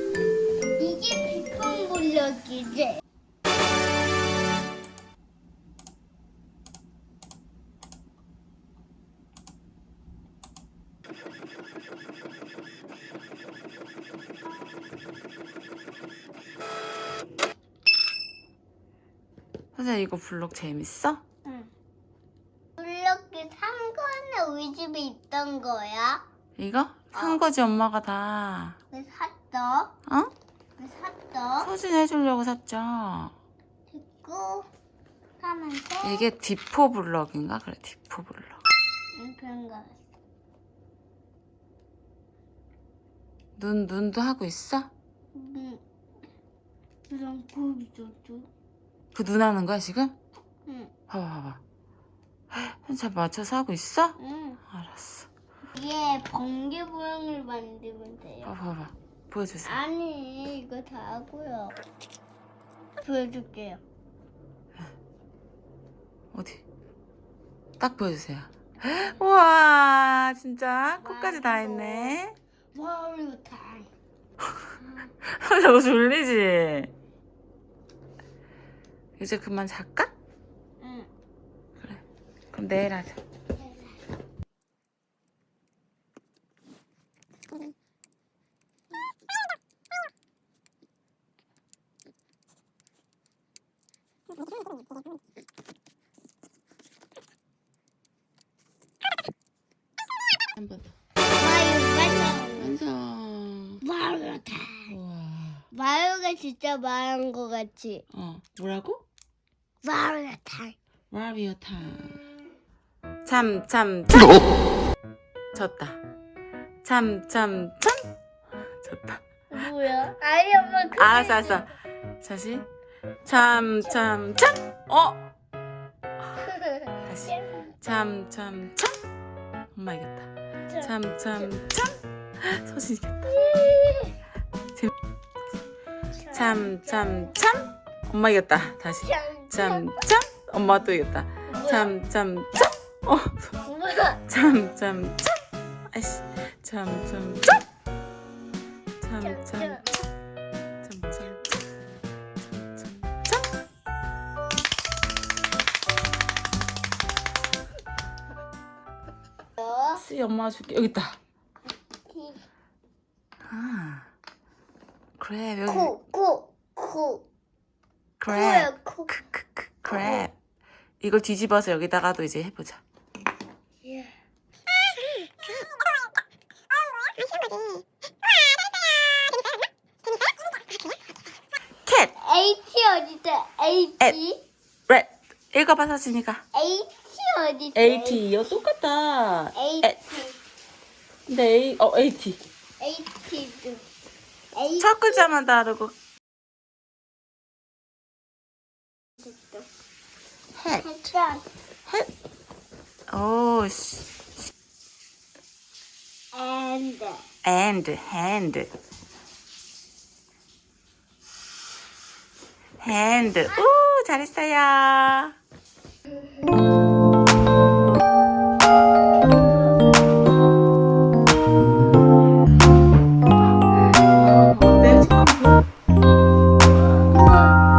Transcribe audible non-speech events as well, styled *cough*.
이게 비법 블럭이지. 선생님 이거 블록 재밌어? 응. 블럭이 산 거는 우리 집에 있던 거야. 이거? 산 거지 엄마가 다. 왜 샀어? 어? 왜 샀어? 소진 해주려고 샀죠. 듣고 돼? 이게 디포 블럭인가? 그래 디포 블럭. 응, 그런 거. 눈 눈도 하고 있어? 응. 그럼 고기 줬죠? 그눈 하는 거야 지금? 응. 봐봐 봐봐. 잘 맞춰서 하고 있어? 응. 알았어. 이게 번개 모양을 만들면 돼요. 봐봐 봐봐. 보여주세요. 아니 이거 다 하고요. 보여줄게요. 어디? 딱 보여주세요. *gasps* 우와 진짜 코까지 다 했네. 와우 다. 저거 *laughs* 졸리지? 이제 그만 잘까? 응. 그럼 내일 하자. 한 번 더. 마요 완성. 마요 다. 우와. 마요가 진짜 마요인 것 같지? 어, 뭐라고? 마요 다. 라비오 타임. 참, 참, 참. 졌다. 참, 참, 참. 졌다. 뭐야? 아니 엄마 그. 알았어, 알았어. 다시. 참, 참, 참. 어? *laughs* 다시. 참, 참, 참. 엄마 이겼다. 참, 참, 참. *gasps* 서진 이겼다. 참, 참, 참. 엄마 이겼다. 다시. 참, 참. 엄마 또 이겼다. 참, 참, 참. 어? 참, 참, 참. 아이씨. 참, 참, 참. 참, 참, 참. 참, 쓰이 엄마 줄게. 여기 있다. 아. 그래, 여기. 코, 코, 코. 그래. 코. 크 크 크. 그래. 이걸 뒤집어서 여기다가도 이제 해보자. 예. 캣. H 어디다? H? 앳. 렛. 읽어봐 서진이가. H 어디다? AT. 이거 똑같다. H. 앳. 근데 A, 어, AT. H. 첫 글자만 다르고. 햇. 살짝. 햇. 오, 씨. And. and, hand. hand. 오, 잘했어요.